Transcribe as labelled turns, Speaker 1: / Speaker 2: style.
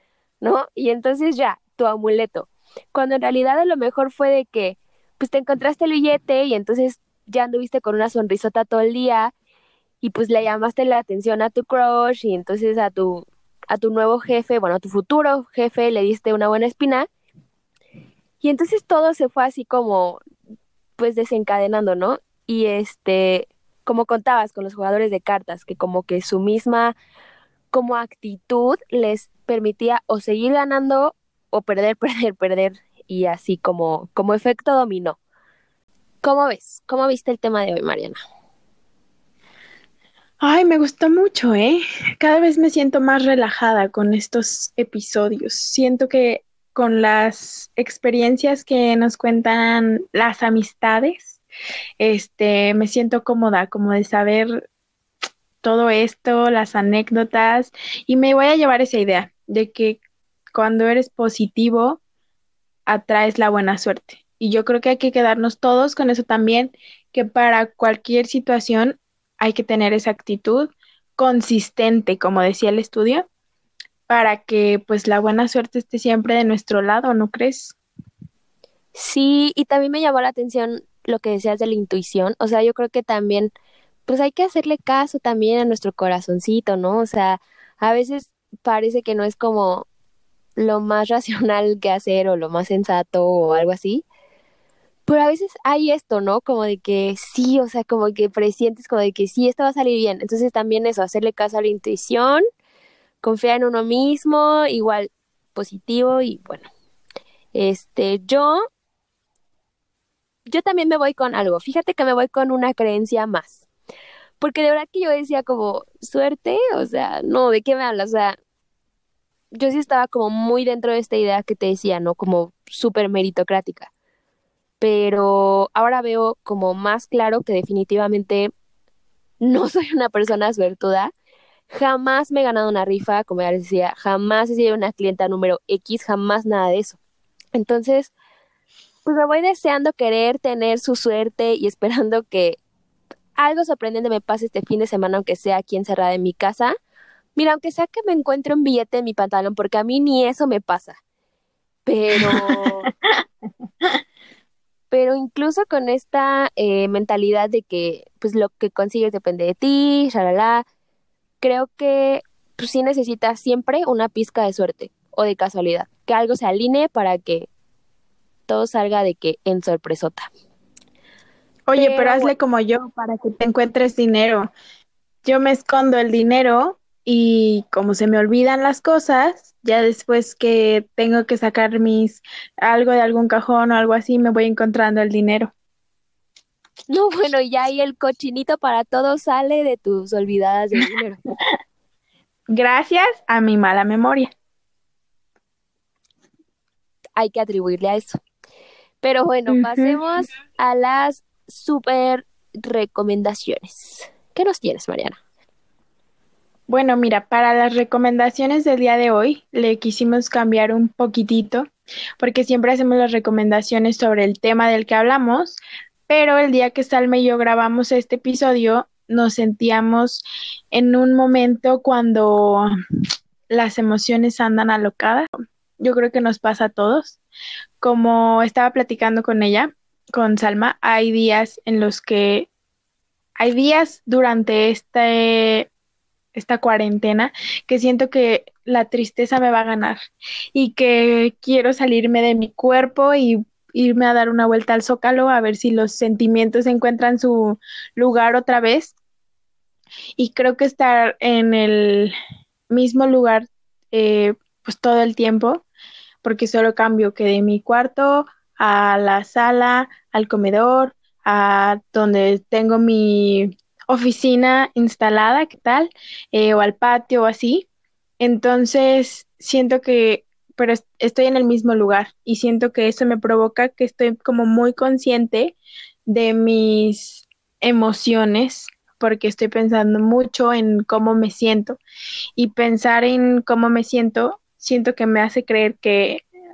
Speaker 1: ¿no? Y entonces ya, tu amuleto. Cuando en realidad lo mejor fue de que pues te encontraste el billete y entonces ya anduviste con una sonrisota todo el día y pues le llamaste la atención a tu crush y entonces a tu a tu nuevo jefe, bueno, a tu futuro jefe le diste una buena espina. Y entonces todo se fue así como pues desencadenando, ¿no? Y este, como contabas con los jugadores de cartas, que como que su misma como actitud les permitía o seguir ganando o perder, perder, perder y así como, como efecto dominó. ¿Cómo ves? ¿Cómo viste el tema de hoy, Mariana?
Speaker 2: Ay, me gustó mucho, ¿eh? Cada vez me siento más relajada con estos episodios. Siento que con las experiencias que nos cuentan las amistades, este, me siento cómoda como de saber todo esto, las anécdotas, y me voy a llevar esa idea de que cuando eres positivo, atraes la buena suerte. Y yo creo que hay que quedarnos todos con eso también, que para cualquier situación hay que tener esa actitud consistente, como decía el estudio, para que pues la buena suerte esté siempre de nuestro lado, ¿no crees?
Speaker 1: Sí, y también me llamó la atención lo que decías de la intuición, o sea, yo creo que también pues hay que hacerle caso también a nuestro corazoncito, ¿no? O sea, a veces parece que no es como lo más racional que hacer o lo más sensato o algo así, pero a veces hay esto, ¿no? Como de que sí, o sea, como que presientes como de que sí, esto va a salir bien. Entonces también eso, hacerle caso a la intuición confiar en uno mismo, igual positivo y bueno. Este, yo yo también me voy con algo. Fíjate que me voy con una creencia más. Porque de verdad que yo decía como, suerte, o sea, no, ¿de qué me hablas? O sea, yo sí estaba como muy dentro de esta idea que te decía, ¿no? Como súper meritocrática. Pero ahora veo como más claro que definitivamente no soy una persona suertuda Jamás me he ganado una rifa, como ya les decía, jamás he sido una clienta número X, jamás nada de eso. Entonces, pues me voy deseando querer tener su suerte y esperando que algo sorprendente me pase este fin de semana, aunque sea aquí encerrada en mi casa. Mira, aunque sea que me encuentre un billete en mi pantalón, porque a mí ni eso me pasa. Pero, pero incluso con esta eh, mentalidad de que, pues lo que consigues depende de ti, shalala, creo que pues, sí necesitas siempre una pizca de suerte o de casualidad, que algo se alinee para que todo salga de que en sorpresota.
Speaker 2: Oye, pero, hazle como yo para que te encuentres dinero. Yo me escondo el dinero y como se me olvidan las cosas, ya después que tengo que sacar mis algo de algún cajón o algo así, me voy encontrando el dinero.
Speaker 1: No, bueno, ya ahí el cochinito para todo sale de tus olvidadas de dinero.
Speaker 2: Gracias a mi mala memoria.
Speaker 1: Hay que atribuirle a eso. Pero bueno, pasemos a las super recomendaciones. ¿Qué nos tienes, Mariana?
Speaker 2: Bueno, mira, para las recomendaciones del día de hoy le quisimos cambiar un poquitito, porque siempre hacemos las recomendaciones sobre el tema del que hablamos, pero el día que Salma y yo grabamos este episodio, nos sentíamos en un momento cuando las emociones andan alocadas. Yo creo que nos pasa a todos. Como estaba platicando con ella, con Salma, hay días en los que hay días durante este esta cuarentena que siento que la tristeza me va a ganar y que quiero salirme de mi cuerpo y irme a dar una vuelta al zócalo a ver si los sentimientos encuentran su lugar otra vez. Y creo que estar en el mismo lugar eh, pues todo el tiempo, porque solo cambio que de mi cuarto a la sala, al comedor, a donde tengo mi oficina instalada, ¿qué tal? Eh, o al patio o así. Entonces, siento que pero estoy en el mismo lugar y siento que eso me provoca que estoy como muy consciente de mis emociones porque estoy pensando mucho en cómo me siento y pensar en cómo me siento siento que me hace creer que